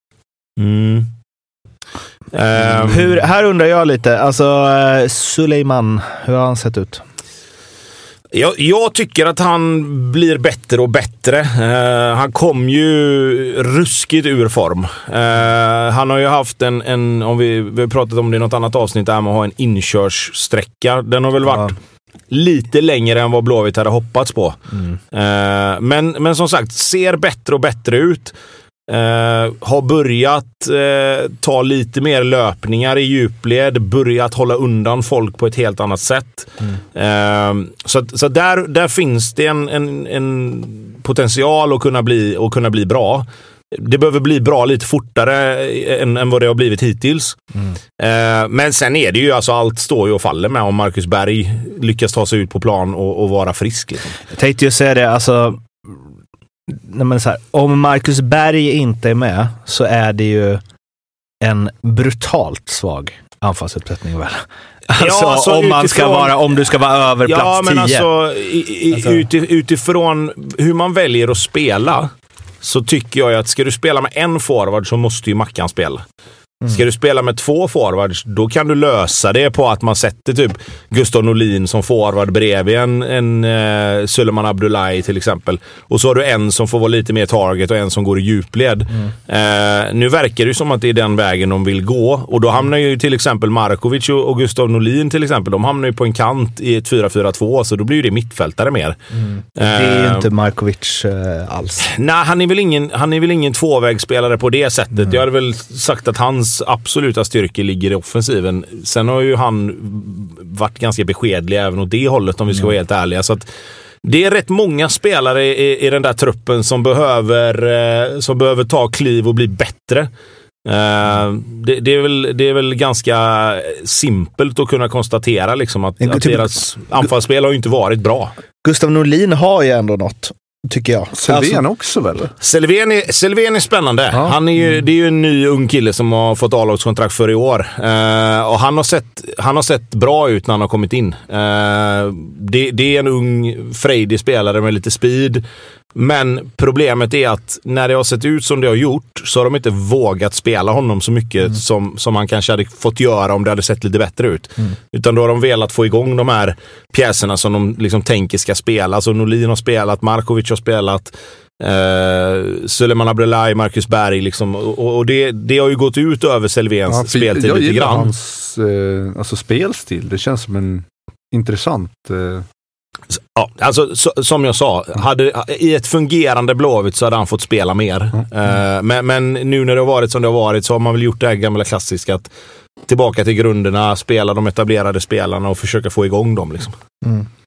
Mm. Um, hur, här undrar jag lite, alltså uh, Suleiman, hur har han sett ut? Jag, jag, tycker att han blir bättre och bättre. Uh, han kom ju ruskigt ur form. Uh, han har ju haft en, en, om vi, vi har pratat om det i något annat avsnitt, det här med att ha en inkörssträcka. Den har väl varit ja. lite längre än vad Blåvitt hade hoppats på. Mm. Uh, men, men som sagt, ser bättre och bättre ut. Uh, har börjat uh, ta lite mer löpningar i djupled, börjat hålla undan folk på ett helt annat sätt. Mm. Uh, så så där, där finns det en, en, en, potential att kunna bli, att kunna bli bra. det behöver bli bra lite fortare än, än vad det har blivit hittills. Mm. Men sen är det ju, alltså allt står ju och faller med om Marcus Berg lyckas ta sig ut på plan och, och vara frisk. Liksom. Jag tänkte ju säga det, alltså. Nej men här, om Marcus Berg inte är med så är det ju en brutalt svag anfallsuppsättning väl? Alltså, alltså, om, man ska utifrån- vara, om du ska vara över Ja, plats men 10. alltså, i, i, Alltså- uti- utifrån hur man väljer att spela så tycker jag att ska du spela med en forward så måste ju Mackan spela. Mm. Ska du spela med två forwards, då kan du lösa det på att man sätter typ Gustav Norlin som forward bredvid en, en uh, Suleiman Abdullahi till exempel. Och så har du en som får vara lite mer target och en som går i djupled. Eh, nu verkar det ju som att det är den vägen de vill gå och då hamnar ju till exempel Markovic och, och Gustav Norlin till exempel, de hamnar ju på en kant i ett 4-4-2, så då blir ju det mittfältare mer. Det är ju Eh, inte Markovic eh, alls. Nej, han är väl ingen, han är väl ingen tvåvägsspelare på det sättet. Jag hade väl sagt att hans absoluta styrka ligger i offensiven. Sen har ju han varit ganska beskedlig även åt det hållet om vi ska vara helt ärliga. Så att det är rätt många spelare i, i den där truppen som behöver, eh, som behöver ta kliv och bli bättre. Eh, det, det, är väl, det är väl ganska simpelt att kunna konstatera liksom att, En- att typ- deras anfallsspel har ju inte varit bra. Gustav Norlin har ju ändå något, tycker jag. Selvén Alltså, också väl? Selvén är, Selvén är spännande. Ja. Han är ju, det är ju en ny ung kille som har fått A-lagskontrakt för i år. Eh, och han har, sett, han har sett bra ut när han har kommit in. Eh, det, det är en ung, frejdig spelare med lite speed. Men problemet är att när det har sett ut som det har gjort så har de inte vågat spela honom så mycket som, som han kanske hade fått göra om det hade sett lite bättre ut. Utan då har de velat få igång de här pjäserna som de liksom tänker ska spela. Så Norlin har spelat, Markovic har spelat. Uh, Suleiman Abdullahi, Marcus Berg liksom. Och, och det, det har ju gått ut över Selvéns Ja, speltid jag lite gillar grann. hans eh, alltså spelstil. Det känns som en intressant... Eh, Ja, alltså, så, som jag sa, hade, i ett fungerande Blåvitt så hade han fått spela mer. Eh, men, men nu när det har varit som det har varit så har man väl gjort det här gamla klassiska att tillbaka till grunderna, spela de etablerade spelarna och försöka få igång dem. Liksom. mm.